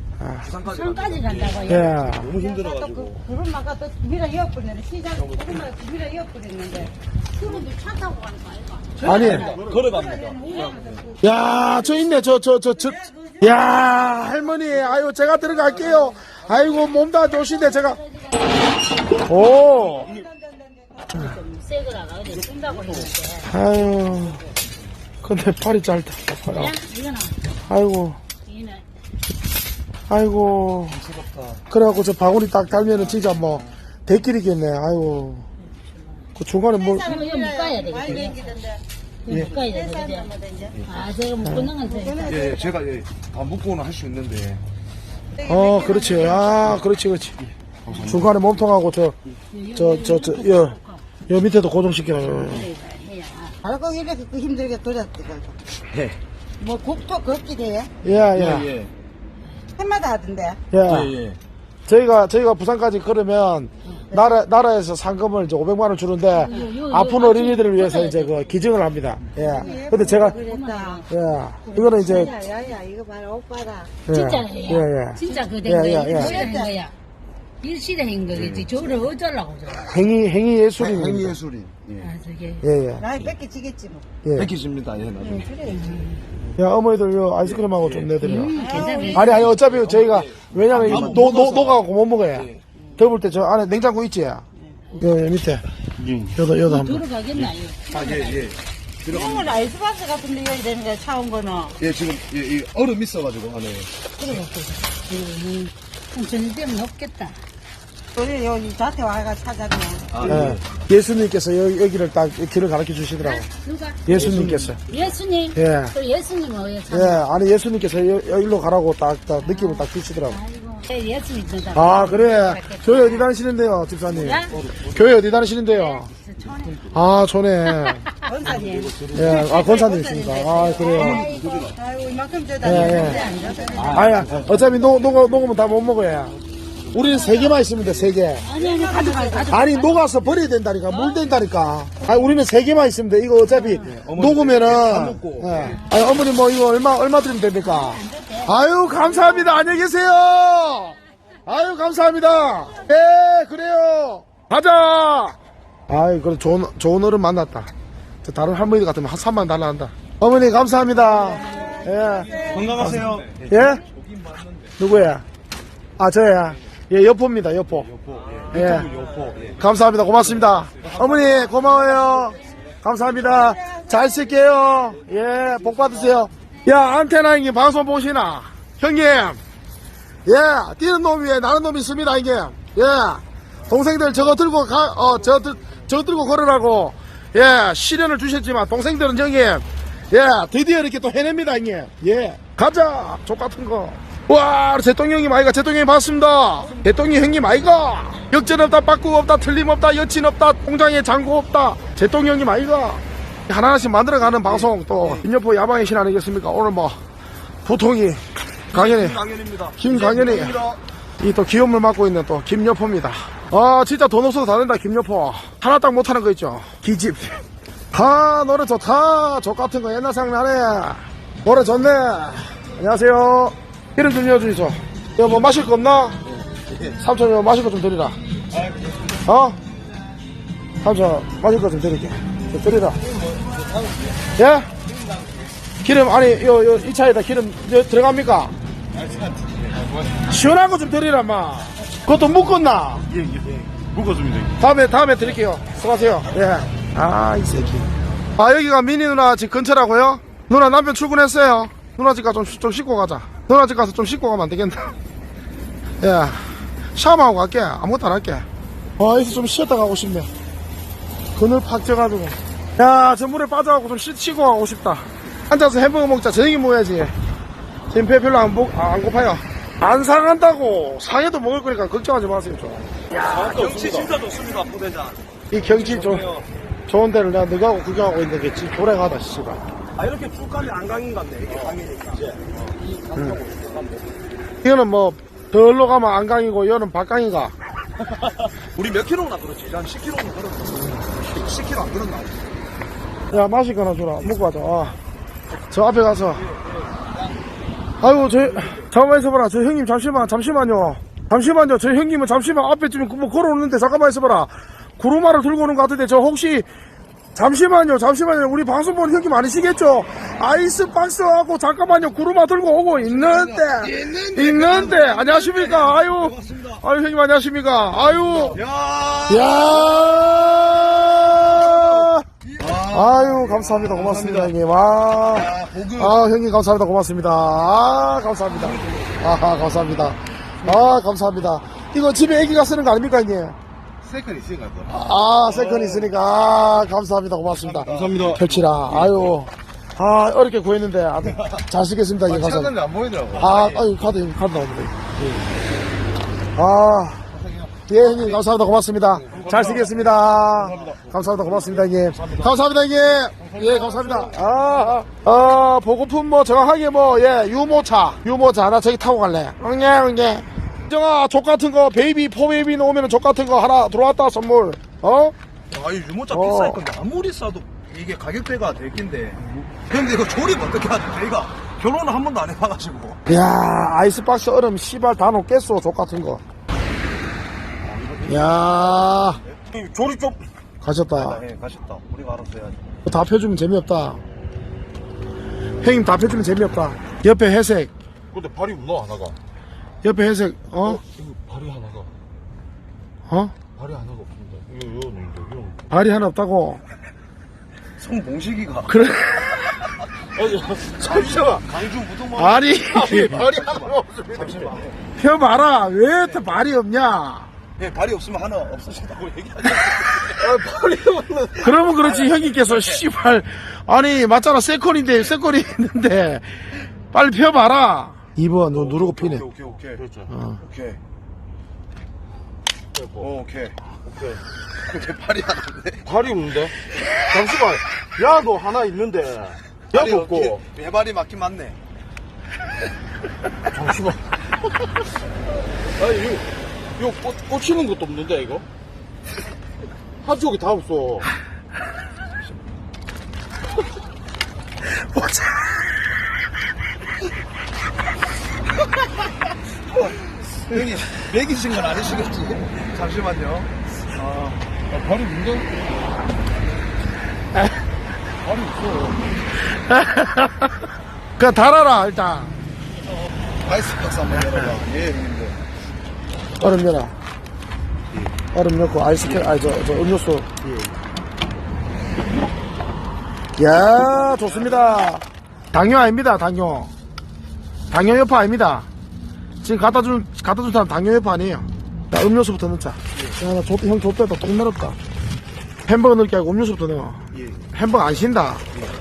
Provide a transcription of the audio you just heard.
부산까지 산까지 간다고요? 예. 너무 또 힘들어가지고. 그, 그런마가 또 밀어 이어버리네. 시장, 그런마가 밀어 이어버리는데. 그분들 차 타고 가는 거 아이가? 아니, 걸어갑니다. 야, 저 있네. 저, 저, 저, 저. 야, 할머니. 아유, 제가 들어갈게요. 아이고, 몸 다 좋으신데, 제가. 오. 새 거라가 어디 쓴다고 했는데 아유. 근데 팔이 짧다. 팔아. 아이고, 아이고. 그래갖고 저 바구니 딱 달면은 진짜 뭐, 대길이겠네. 아이고. 그 중간에 뭘. 이거 묶어야 되겠네. 많이 댕기던데. 예. 묶어야 되겠네 아 제가 묶는 건 되니까 예, 예, 제가 예, 다 묶고는 할 수 있는데. 어, 그렇지. 아, 그렇지, 그렇지. 중간에 몸통하고 저, 저, 저, 저, 여, 여 밑에도 고정시키라. 요 알고 이렇게 그 힘들게 돌았대, 그거. 예. 뭐 국토 걷기 돼? 예, 예, 예. 해마다 하던데. 예. 예, 예. 저희가, 저희가 부산까지 걸으면, 나라, 나라에서 상금을 이제 500만 원 주는데, 아픈 어린이들을 위해서 이제 그 기증을 합니다. 예. 근데 제가, 그랬다. 예. 이거는 이제, 야, 야, 야, 이거 봐라, 오빠라. 예. 진짜 예, 해야 예. 진짜 그된 예, 거야 예, 예. 일시된 거야 일시된 거겠지 저를 어쩌려고 저 행위, 행위 예술인 겁니다. 행예술인. 예. 아 저게 예, 예. 나이 뺏기지겠지, 뭐. 예. 뺏기십니다, 예, 나중에. 그래. 야, 어머니들 요 아이스크림하고 좀 내드려. 괜찮네 아니, 아니, 어차피 저희가, 왜냐면, 이거 녹, 녹, 녹아갖고 못 먹어요. 더울 때 저 안에 냉장고 있지? 요, 요 밑에. 여기다, 여기다 한 번. 들어가겠나 이거 아, 예, 예. 이건 아이스박스 같은 데 여야 되는 거야, 차온 거는. 예, 지금, 예, 이 얼음 있어가지고, 안에. 음, 저녁 때문에 없겠다 우리 여기 자태 와가 찾았네. 아, 예. 예수님께서 여기, 여기를 딱 길을 가르쳐 주시더라고. 누가 예수님께서. 예수님 예. 또 예수님 어디 예, 참 아니, 예수님께서 여, 여기로 가라고 딱, 딱 느낌을 딱 주시더라고. 아이고 예, 예수님 아, 그래. 교회 어디 다니시는데요, 집사님? 야? 교회 어디 다니시는데요? 천에 아, 전에. 원사님. 예, 아, 권사님이십니까? 아, 그래요. 아이고, 이만큼 줘다. 예, 예. 아야, 어차피 녹, 녹, 녹으면 다 못 먹어요. 우리는 세 개만 있으면 돼, 세 개. 아니 아니 가져가 가져 아니, 녹아서 버려야 된다니까. 물 된다니까. 아니, 우리는 세 개만 있으면 돼. 이거 어차피 녹으면은. 먹고. 예. 아니, 어머니 뭐 이거 얼마, 얼마 드리면 됩니까? 아유, 감사합니다. 안녕히 계세요. 아유, 감사합니다. 예, 그래요. 가자. 아유, 그래, 좋은, 좋은 어른 만났다. 저 다른 할머니 같으면 한 3만 달라 한다. 어머니, 감사합니다. 예. 건강하세요. 예? 누구야? 아, 저야. 예, 여포입니다, 여포. 예. 요포. 예. 감사합니다. 고맙습니다. 어머니, 고마워요. 감사합니다. 잘 쓸게요. 예, 복 받으세요. 야, 안테나 형님 방송 보시나? 형님. 예, 뛰는 놈 위에 나는 놈이 있습니다, 형님. 예. 동생들 저거 들고 가, 어, 저, 들- 저거 들고 걸으라고. 예, 시련을 주셨지만, 동생들은 형님. 예, 드디어 이렇게 또 해냅니다, 형님. 예. 가자! 족 같은 거. 와, 제똥 형님 아이가, 제똥 형님 반갑습니다. 제똥이 형님 아이가. 역전 없다, 빠꾸 없다, 틀림 없다, 여친 없다, 공장에 장고 없다. 제똥 형님 아이가. 하나하나씩 만들어가는 방송, 또, 인여포 야방의 신 아니겠습니까? 오늘 뭐, 보통이, 강연이, 강연입니다. 김강연이, 이 또 기업을 맡고 있는 또 김여포입니다. 아, 진짜 돈 없어도 다 된다, 김여포. 하나 딱 못하는 거 있죠? 기집. 아, 노래 좋다. 족 같은 거 옛날 생각나네. 노래 좋네. 안녕하세요. 이름 좀 이어주이소. 이거 뭐 마실 거 없나? 삼촌 이거 마실 거 좀 드리라. 어? 삼촌 마실 거 좀 드릴게. 좀 드리라. 예? 기름, 아니, 요, 요, 이 차에다 기름 여- 들어갑니까? 시원한 거 좀 드리라, 마. 그것도 묶었나? 예, 예. 묶어줍니다. 다음에, 다음에 드릴게요. 수고하세요. 예. 아, 이 새끼. 아, 여기가 미니 누나 집 근처라고요? 누나 남편 출근했어요. 누나 집 가서 좀, 좀 씻고 가자. 누나 집 가서 좀 씻고 가면 안 되겠나? 예. 샤워하고 갈게. 아무것도 안 할게. 와, 여기서 좀 쉬었다 가고 싶네. 그늘 팍 쪄가지고. 야, 저 물에 빠져가고 좀 쉬, 쉬고 가고 싶다. 앉아서 햄버거 먹자. 저녁에 먹어야지. 지금 배 별로 안, 고, 아, 안 고파요. 안 상한다고. 상해도 먹을 거니까 걱정하지 마세요, 좀. 경치 진짜 좋습니다, 부대장. 이 경치 좀 좋은 데를 내가 너하고 구경하고 있는 게 진짜 고래가다 씨발 아, 이렇게 쭉 가면 안강인 같네. 이렇게 강이니까. 이 거는 뭐 덜로 가면 안강이고 이거는 박강이가. 우리 몇 킬로나 그렇지? 한 10킬로는 걸었나? 10킬로 안 걸었나? 야 마실 거나 주라. 먹고 가자. 아. 저 앞에 가서. 아이고 저 잠깐만 있어봐라. 저 형님 잠시만 잠시만요. 잠시만요. 저 형님은 잠시만 앞에 좀뭐 걸어오는데 잠깐만 있어봐라. 구루마를 들고 오는 것 같은데 저 혹시 잠시만요 잠시만요. 우리 방송 보는 형님 아니시겠죠? 아이스박스하고 잠깐만요. 구루마 들고 오고 있는데 있는데 안녕하십니까? 아유 아유 형님 안녕하십니까? 아유. 야. 야. 아유 감사합니다. 고맙습니다 형님. 아, 아 형님 감사합니다. 고맙습니다. 아 감사합니다. 아 감사합니다. 아 감사합니다. 이거 집에 애기가 쓰는 거 아닙니까 형님 세컨 있으니까. 아 세컨 있으니까 아, 감사합니다 고맙습니다 감사합니다. 펼치라 아유 아 어렵게 구했는데 아, 잘 쓰겠습니다 형님 감사합니다 안 보이더라고. 아 아유 카드 카드 나옵니다 아 예, 형님, 감사합니다. 고맙습니다. 잘 쓰겠습니다. 감사합니다. 고맙습니다, 형님. 감사합니다, 형님. 예, 감사합니다. 아, 아, 보고품 뭐, 정확하게 뭐, 예, 유모차. 유모차. 나 저기 타고 갈래. 응예, 응 예. 정아, 족 같은 거, 베이비, 포베이비 나오면 족 같은 거 하나 들어왔다, 선물. 어? 아, 이 유모차 어. 비쌀 건데 아무리 싸도 이게 가격대가 될 낀데. 근데 이거 조립 어떻게 하죠? 저희가 결혼을 한 번도 안 해봐가지고. 야 아이스박스 얼음, 씨발, 다 녹겠어, 족 같은 거. 야 조립 좀. 가셨다. 예, 가셨다. 우리가 알아서 해야지. 다 펴주면 재미없다. 형님 다 펴주면 재미없다. 옆에 회색, 근데 발이 없나 하나가? 옆에 회색, 어? 이거 발이 하나가 어? 발이 하나가 없습니다. 이거 이거 있는데 이거 발이 하나 없다고. 성봉식이가. 그래. 잠시만 강주 무등만. 아니, 발이 하나가 없습니다. 잠시만. 펴 봐라. 왜또 발이 없냐? 예, 발이 없으면 하나 없으시다고 얘기하죠. 아, 발이 없는. 그러면 그렇지, 형님께서, 씨발. 아니, 맞잖아. 세컨인데, 세컨이 있는데. 빨리 펴 봐라. 2번, 너 누르고 피네. 오케이, 오케이. 그렇죠. 어. 오케이. 뭐, 오, 오케이. 오케이. 근데 발이 안 없네. 발이 없는데? 잠시만. 야도 하나 있는데. 야도 없고. 내 발이 맞긴 맞네. 잠시만. 아니 이거 이거 꽂, 꽂히는 것도 없는데 이거? 한쪽이 다 없어. 보자. 형님, 매기신 건 아니시겠지? 잠시만요. 아, 발이 없는데? 발이 없어. 그냥 달아라, 일단. 아이스 박스 한번 열어봐. 예, 형님들. 얼음 열어. 얼음 넣고 아이스캔, 아니, 저, 저 음료수. 야 좋습니다. 당뇨 아닙니다, 당뇨. 당뇨 여파 아닙니다. 지금 갖다 준, 갖다 준 사람 당뇨 여파 아니에요. 자, 음료수부터 넣자. 야, 나 줬, 형 줬다, 돈 내렸다. 햄버거 넣을 게 아니고 음료수부터 넣어. 햄버거 안 신다.